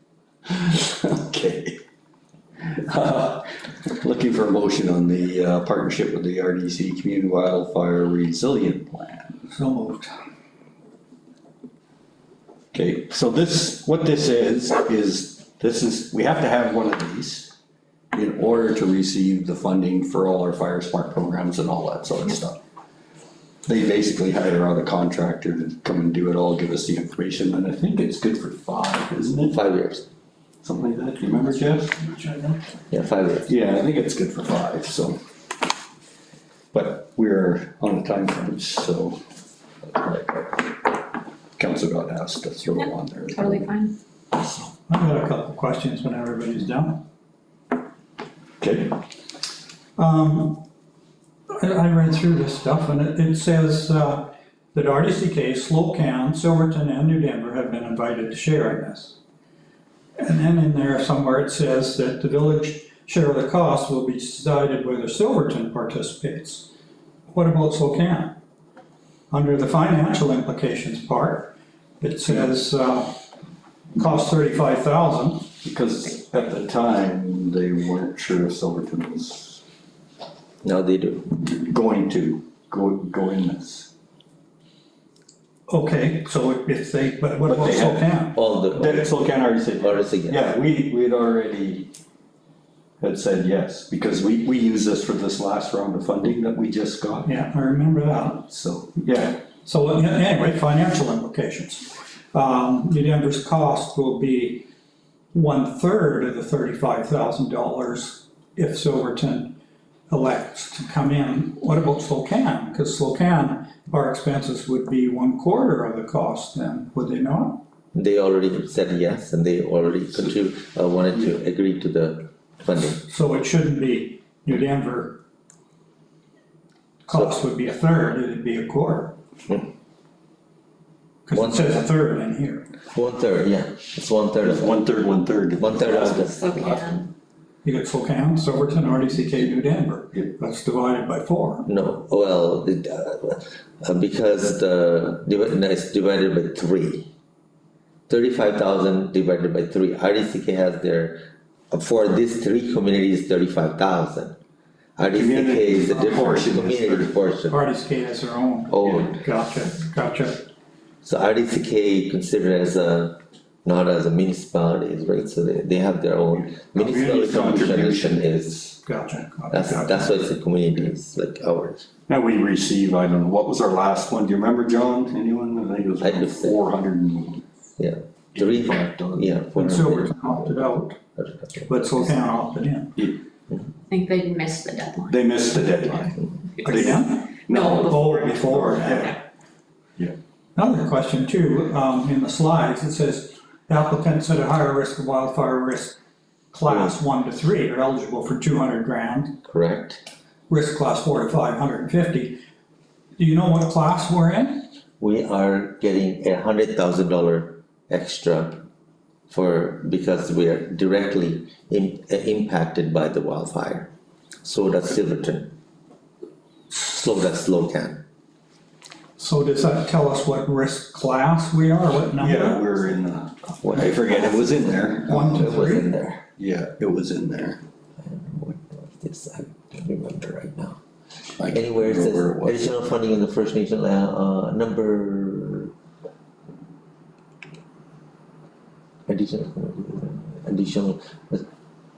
Okay. Uh, Looking for a motion on the uh, partnership with the RDC Community Wildfire Resilient Plan. So moved. Okay, so this, what this is, is this is, we have to have one of these in order to receive the funding for all our fire smart programs and all that sort of stuff. They basically hire out a contractor to come and do it all, give us the information, and I think it's good for five, isn't it? Five years. Something like that, do you remember, Jeff? Which I know. Yeah, five years. Yeah, I think it's good for five, so. But we're on a time frame, so. Council got asked to throw on there. Totally fine. I've got a couple of questions when everybody's done. Okay, Um, I, I read through this stuff and it, it says, uh, that RDCK, Slope County, Silverton and New Denver have been invited to share in this. And then in there somewhere it says that the village share of the cost will be decided whether Silverton participates. What about Slope County? Under the financial implications part, it says, uh, cost thirty-five thousand. because at the time, they weren't sure if Silverton was Now they do. going to go, go in this. Okay, so if they, but what But about they have- Spokane? All the, That Slow Can already said, or is it? yeah, we, we'd already had said yes, because we, we used this for this last round of funding that we just got, Yeah, I remember that. so, yeah. So uh, anyway, financial implications. Um, New Denver's cost will be one-third of the thirty-five thousand dollars if Silverton elects to come in. What about Spokane? Because Spokane, our expenses would be one-quarter of the cost then, would they not? They already said yes and they already contrib- uh, wanted to agree to the funding. So it shouldn't be New Denver cost would be a third, it'd be a quarter. Cause One- it says a third in here, One third, yeah, it's one third of it. One third, one third. One third of the. Slow can. you got Spokane, Silverton, RDCK, New Denver, Yep. that's divided by four. No, well, it, uh, uh, because the, divi- no, it's divided by three. Thirty-five thousand divided by three, RDCK has their, uh, for these three communities, thirty-five thousand. RDCK is a Community different portion is community thirty. portion, RDCK has their own. Own. Gotcha, gotcha, so RDCK considered as a, not as a municipality, right, so they, they have their own. Municipality contribution contribution. is, gotcha, gotcha, that's, gotcha. that's why it's a community, it's like ours, Now we receive, I don't know, what was our last one? Do you remember, John? Anyone? I think it was I around just said- four hundred and. yeah, three, yeah. When Silverton opted out, but Spokane opted in. I think they missed the deadline. They missed the deadline. They- Again? No. Forward, before, yeah. Yeah. Another question too, um, in the slides, it says applicants at a higher risk of wildfire risk class one to three are eligible for two hundred grand, Correct. risk class four to five hundred and fifty. Do you know what class we're in? we are getting a hundred thousand dollar extra for, because we are directly im- uh, impacted by the wildfire. So does Silverton. So does Slocan. So does that tell us what risk class we are, what Yeah, number? we're in the, I forget, it was in there. One to It was in three? there. Yeah, it was in there. What was this? I don't remember right now. I can't Anywhere it remember says where it was. additional funding in the First Nation, land, uh, number. Additional, additional,